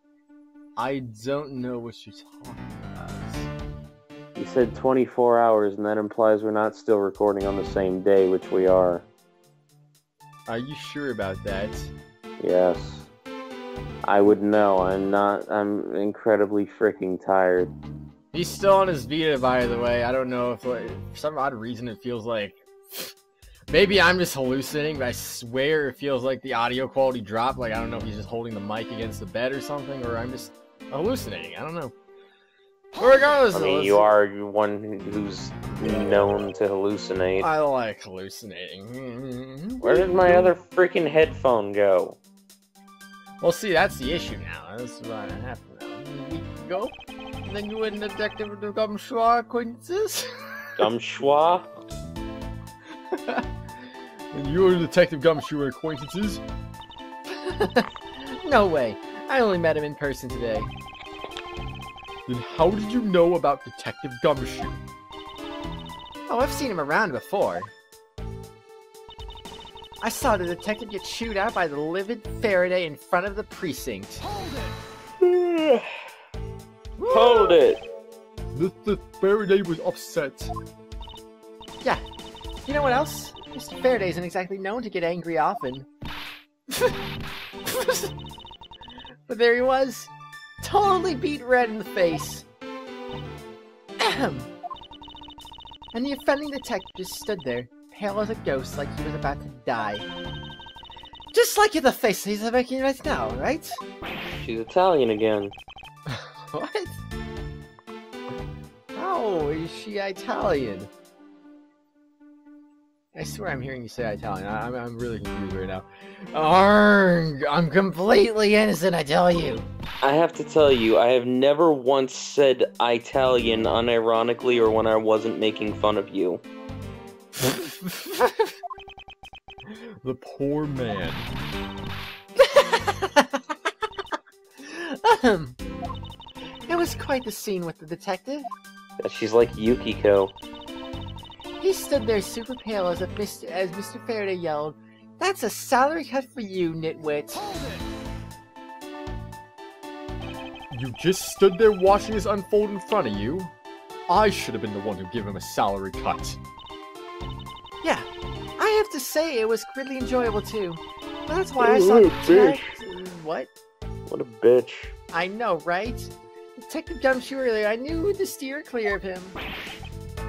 I don't know what you're talking said 24 hours, and that implies we're not still recording on the same day, which we are. Are you sure about that? Yes. I would know. I'm not. I'm incredibly freaking tired. He's still on his Vita, by the way. I don't know if, like, for some odd reason, it feels like. Maybe I'm just hallucinating, but I swear it feels like the audio quality dropped. Like, I don't know if he's just holding the mic against the bed or something, or I'm just hallucinating. I don't know. Regardless, I mean, you are one who's known to hallucinate. I like hallucinating. Mm-hmm. Where did my other freaking headphone go? Well, see, that's the issue now. That's what happened now. A week ago, and then you and Detective Gumshaw acquaintances. Gumschwa? and you and Detective Gumshoe acquaintances? no way. I only met him in person today. Then how did you know about Detective Gumshoe? Oh, I've seen him around before. I saw the detective get chewed out by the livid Faraday in front of the precinct. Hold it! Hold it! Mr. Faraday was upset. Yeah. You know what else? Mr. Faraday isn't exactly known to get angry often. but there he was. Totally beat red in the face. Ahem. And the offending detective just stood there, pale as a ghost like he was about to die. Just like in the face he's making right now, right? She's Italian again. What? How is she Italian? I swear I'm hearing you say Italian. I, I'm, I'm really confused right now. Arrgh! I'm completely innocent, I tell you. I have to tell you, I have never once said Italian unironically or when I wasn't making fun of you. the poor man. Ahem. it was quite the scene with the detective. She's like Yukiko. He stood there super pale as, if Mr. as Mr. Faraday yelled, That's a salary cut for you, nitwit. You just stood there watching this unfold in front of you? I should have been the one who gave him a salary cut. Yeah, I have to say it was really enjoyable too. That's why I saw what a Detect- What? What a bitch. I know, right? Detective Gumshoe earlier, I knew to steer clear of him.